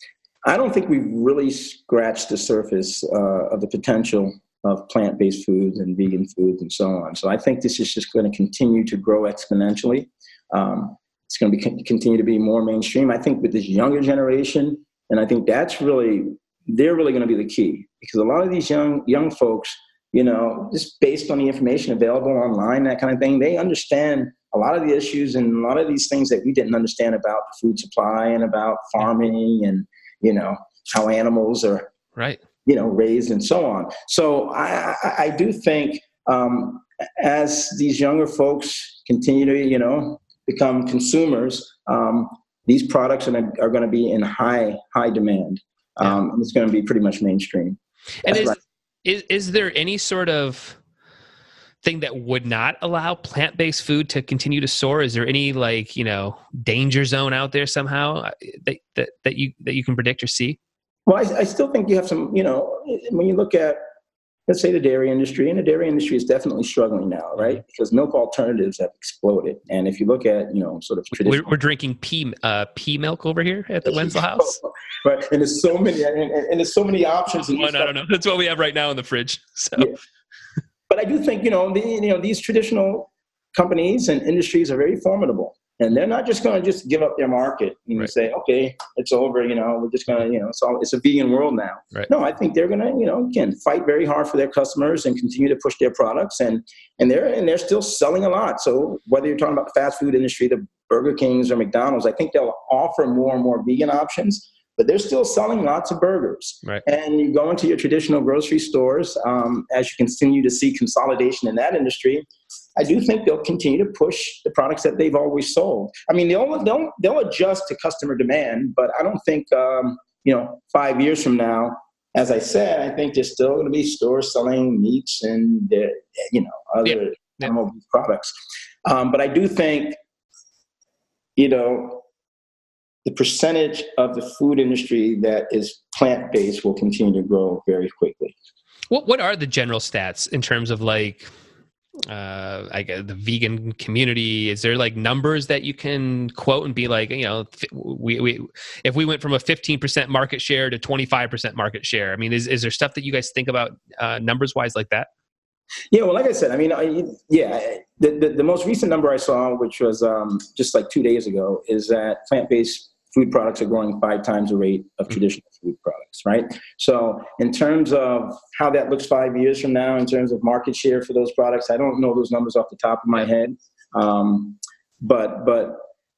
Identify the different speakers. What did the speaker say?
Speaker 1: I don't think we've really scratched the surface uh, of the potential of plant-based foods and vegan foods and so on. So I think this is just going to continue to grow exponentially. Um, it's going to be continue to be more mainstream. I think with this younger generation, and I think that's really they're really going to be the key because a lot of these young young folks, you know, just based on the information available online, that kind of thing, they understand a lot of the issues and a lot of these things that we didn't understand about the food supply and about farming and you know how animals are
Speaker 2: right
Speaker 1: you know raised and so on. So i i, do think um, as these younger folks continue to you know become consumers um, these products are, are going to be in high high demand. Um, and it's going to be pretty much mainstream.
Speaker 2: And is, right. is is there any sort of thing that would not allow plant-based food to continue to soar? Is there any like you know danger zone out there somehow uh, that that, that you that you can predict or see
Speaker 1: well, I, I, still think you have some, you know, when you look at, let's say, the dairy industry, and the dairy industry is definitely struggling now, right? Mm-hmm. Because milk alternatives have exploded. And if you look at, you know, sort of
Speaker 2: traditional. We're, we're drinking pea, uh, pea milk over here at the Wenzel House.
Speaker 1: right. And there's so many, and, and there's so many options.
Speaker 2: Well, no, no, no. That's what we have right now in the fridge. So. Yeah.
Speaker 1: But I do think, you know, the, you know, these traditional companies and industries are very formidable and they're not just going to just give up their market and right. say okay it's over you know we're just going to you know it's all it's a vegan world now
Speaker 2: right.
Speaker 1: no i think they're going to you know again fight very hard for their customers and continue to push their products and and they're and they're still selling a lot so whether you're talking about the fast food industry the burger kings or mcdonald's i think they'll offer more and more vegan options but they're still selling lots of burgers.
Speaker 2: Right.
Speaker 1: And you go into your traditional grocery stores, um, as you continue to see consolidation in that industry, I do think they'll continue to push the products that they've always sold. I mean, they'll they'll, they'll adjust to customer demand, but I don't think um, you know five years from now. As I said, I think there's still going to be stores selling meats and uh, you know other yeah. Yeah. animal products. Um, but I do think, you know, the percentage of the food industry that is plant based will continue to grow very quickly.
Speaker 2: What what are the general stats in terms of like uh like the vegan community is there like numbers that you can quote and be like you know we, we if we went from a 15% market share to 25% market share i mean is, is there stuff that you guys think about uh, numbers wise like that
Speaker 1: yeah well like i said i mean I, yeah the, the, the, most recent number i saw which was um, just like two days ago is that plant-based food products are growing five times the rate of mm-hmm. traditional food products, right? So, in terms of how that looks five years from now, in terms of market share for those products, I don't know those numbers off the top of my head. Um, but, but